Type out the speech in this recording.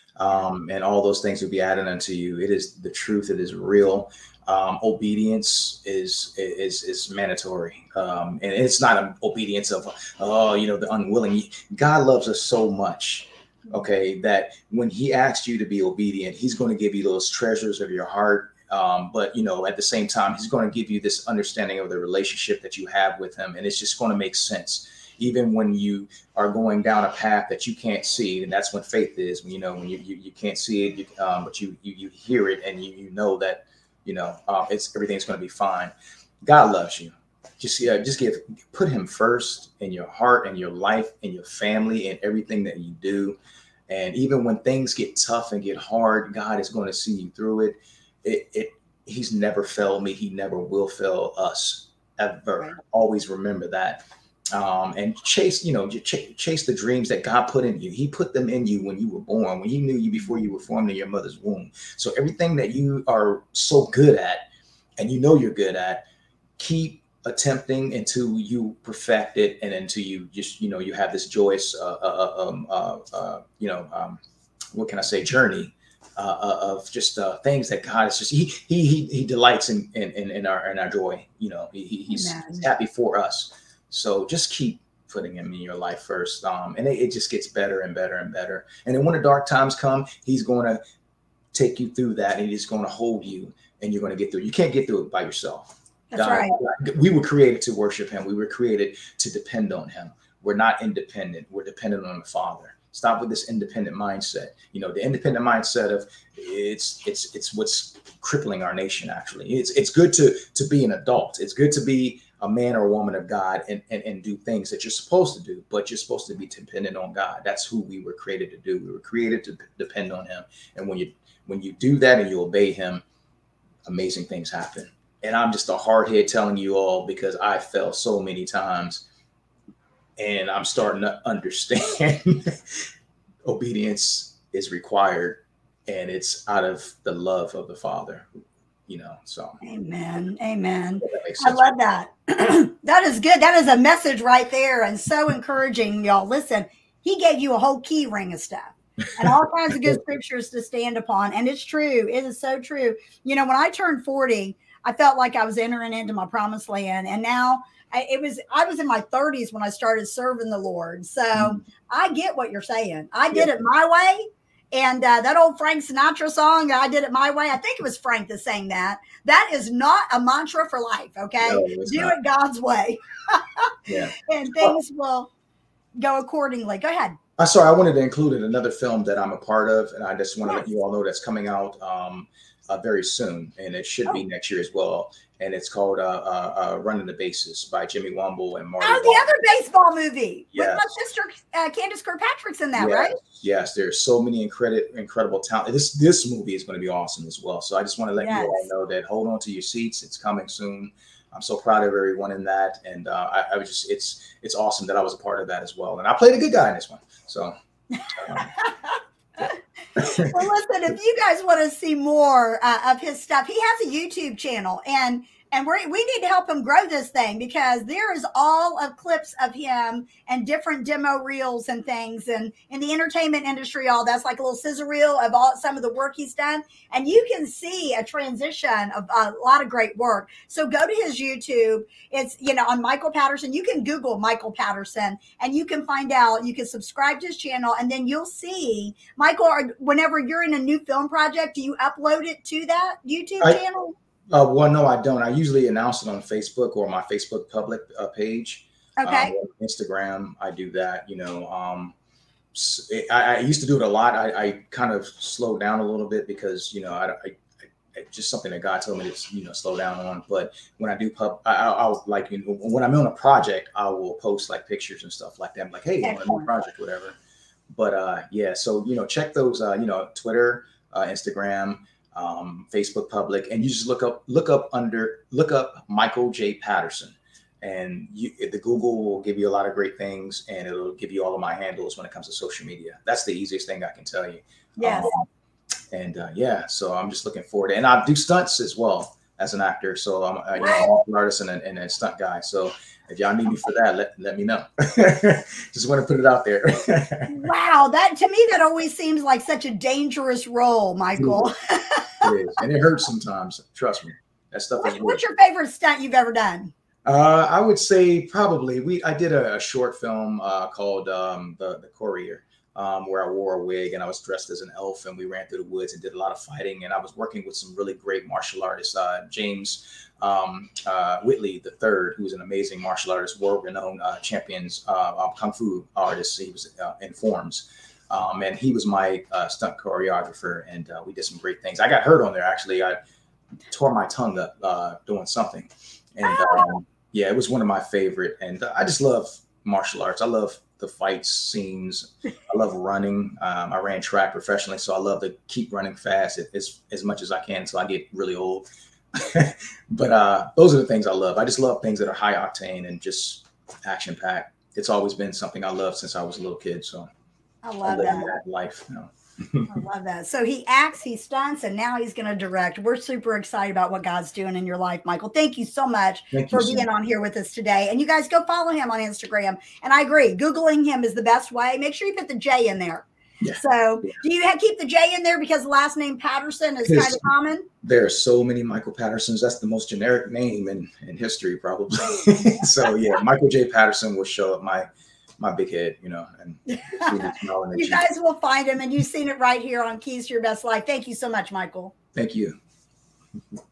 Um, and all those things will be added unto you. It is the truth. It is real. Um, obedience is is is mandatory, um, and it's not an obedience of oh, you know, the unwilling. God loves us so much, okay, that when He asks you to be obedient, He's going to give you those treasures of your heart. Um, but you know, at the same time, He's going to give you this understanding of the relationship that you have with Him, and it's just going to make sense even when you are going down a path that you can't see and that's when faith is when you know when you you, you can't see it you, um, but you, you you hear it and you you know that you know uh, it's everything's going to be fine. God loves you. Just yeah just give put him first in your heart and your life and your family and everything that you do. And even when things get tough and get hard god is going to see you through it. It, it he's never failed me. He never will fail us ever. Always remember that um, and chase, you know, ch- chase the dreams that God put in you. He put them in you when you were born, when He knew you before you were formed in your mother's womb. So everything that you are so good at, and you know you're good at, keep attempting until you perfect it, and until you just, you know, you have this joyous, uh, uh, um, uh, uh, you know, um, what can I say, journey. Uh, uh, of just uh, things that God is just he he he, he delights in, in in our in our joy. You know, he, he- he's, Amen. he's happy for us. So just keep putting him in your life first. Um, and it, it just gets better and better and better. And then when the dark times come, he's going to take you through that and he's going to hold you and you're going to get through. it. You can't get through it by yourself. That's right. God- we were created to worship him. We were created to depend on him. We're not independent. We're dependent on the Father. Stop with this independent mindset. You know, the independent mindset of it's it's it's what's crippling our nation actually. It's it's good to to be an adult. It's good to be a man or a woman of God and, and, and do things that you're supposed to do, but you're supposed to be dependent on God. That's who we were created to do. We were created to depend on him. And when you when you do that and you obey him, amazing things happen. And I'm just a hard head telling you all because I fell so many times and I'm starting to understand obedience is required and it's out of the love of the Father, you know. So Amen. Amen. I love that. that is good. That is a message right there and so encouraging, y'all. Listen, he gave you a whole key ring of stuff and all kinds of good scriptures to stand upon. And it's true. It is so true. You know, when I turned 40, I felt like I was entering into my promised land. And now I, it was, I was in my 30s when I started serving the Lord. So mm-hmm. I get what you're saying. I did it my way. And uh, that old Frank Sinatra song, I did it my way. I think it was Frank that sang that. That is not a mantra for life. Okay. No, Do not. it God's way. Yeah. and things will go accordingly. Go ahead. I'm sorry, I wanted to include in another film that I'm a part of, and I just want to let you all know that's coming out um, uh, very soon, and it should Oh. be next year as well. And it's called uh, uh, uh, "Running the Bases" by Jimmy Womble and Marty. Oh, the other baseball movie with Yes. my sister uh, Candace Kirkpatrick's in that, yes, right? Yes, there's so many incredible, incredible talent. This this movie is going to be awesome as well. So I just want to let you all know that hold on to your seats. It's coming soon. I'm so proud of everyone in that, and uh, I, I was just it's it's awesome that I was a part of that as well. And I played a good guy in this one. So um, well, listen, if you guys want to see more uh, of his stuff, he has a YouTube channel, and and we we need to help him grow this thing because there is all of clips of him and different demo reels and things. And in the entertainment industry all that's like a little scissor reel of all some of the work he's done. And you can see a transition of a lot of great work. So go to his youtube. It's you know on michael patterson. You can google michael patterson and you can find out you can subscribe to his channel and then you'll see michael whenever you're in a new film project do you upload it to that youtube I, channel uh, well, no, I don't. I usually announce it on Facebook or my Facebook public uh, page. Okay. Um, Instagram, I do that. You know, um, I, I, used to do it a lot. I, I, kind of slowed down a little bit because you know I, I just something that God told me to you know slow down on. But when I do pub, I, will like you know, when I'm on a project, I will post like pictures and stuff like that. I'm like, hey, on a new project, whatever. But uh, yeah, so you know, check those. Uh, you know, Twitter, uh, Instagram um, Facebook public, and you just look up look up under look up Michael J. Patterson, and you, the Google will give you a lot of great things, and it'll give you all of my handles when it comes to social media. That's the easiest thing I can tell you. Yes. Um, and uh, yeah, so I'm just looking forward and I do stunts as well as an actor. So I'm, uh, you know, an artist and a, and a stunt guy. So if y'all need me for that, let, let me know. Just want to put it out there. wow, that to me that always seems like such a dangerous role, Michael. it is, and it hurts sometimes. Trust me, that stuff. What, what's your favorite stunt you've ever done? Uh, I would say probably we. I did a, a short film uh, called um, the the Courier um, where I wore a wig and I was dressed as an elf and we ran through the woods and did a lot of fighting. And I was working with some really great martial artists, uh, James um, uh, Whitley the third, who's an amazing martial artist, world-renowned uh, champions, uh, um, kung fu artist. He was uh, in forms. Um, and he was my uh, stunt choreographer, and we did some great things. I got hurt on there actually. I tore my tongue up doing something, and um, yeah, it was one of my favorite. And I just love martial arts. I love the fight scenes. I love running. Um, I ran track professionally, so I love to keep running fast as as much as I can until I get really old. but uh, those are the things I love. I just love things that are high octane and just action packed. It's always been something I love since I was a little kid. So I love I that. that life. You know. I love that. So he acts, he stunts, and now he's going to direct. We're super excited about what God's doing in your life, Michael. Thank you so much Thank for being on here with us today. And you guys go follow him on Instagram. And I agree, Googling him is the best way. Make sure you put the J in there. Yeah. So, yeah. do you have, keep the J in there because the last name Patterson is kind of common? There are so many Michael Pattersons. That's the most generic name in, in history, probably. so, yeah, Michael J. Patterson will show up. My my big head, you know, and you guys will find him, and you've seen it right here on Keys to Your Best Life. Thank you so much, Michael. Thank you.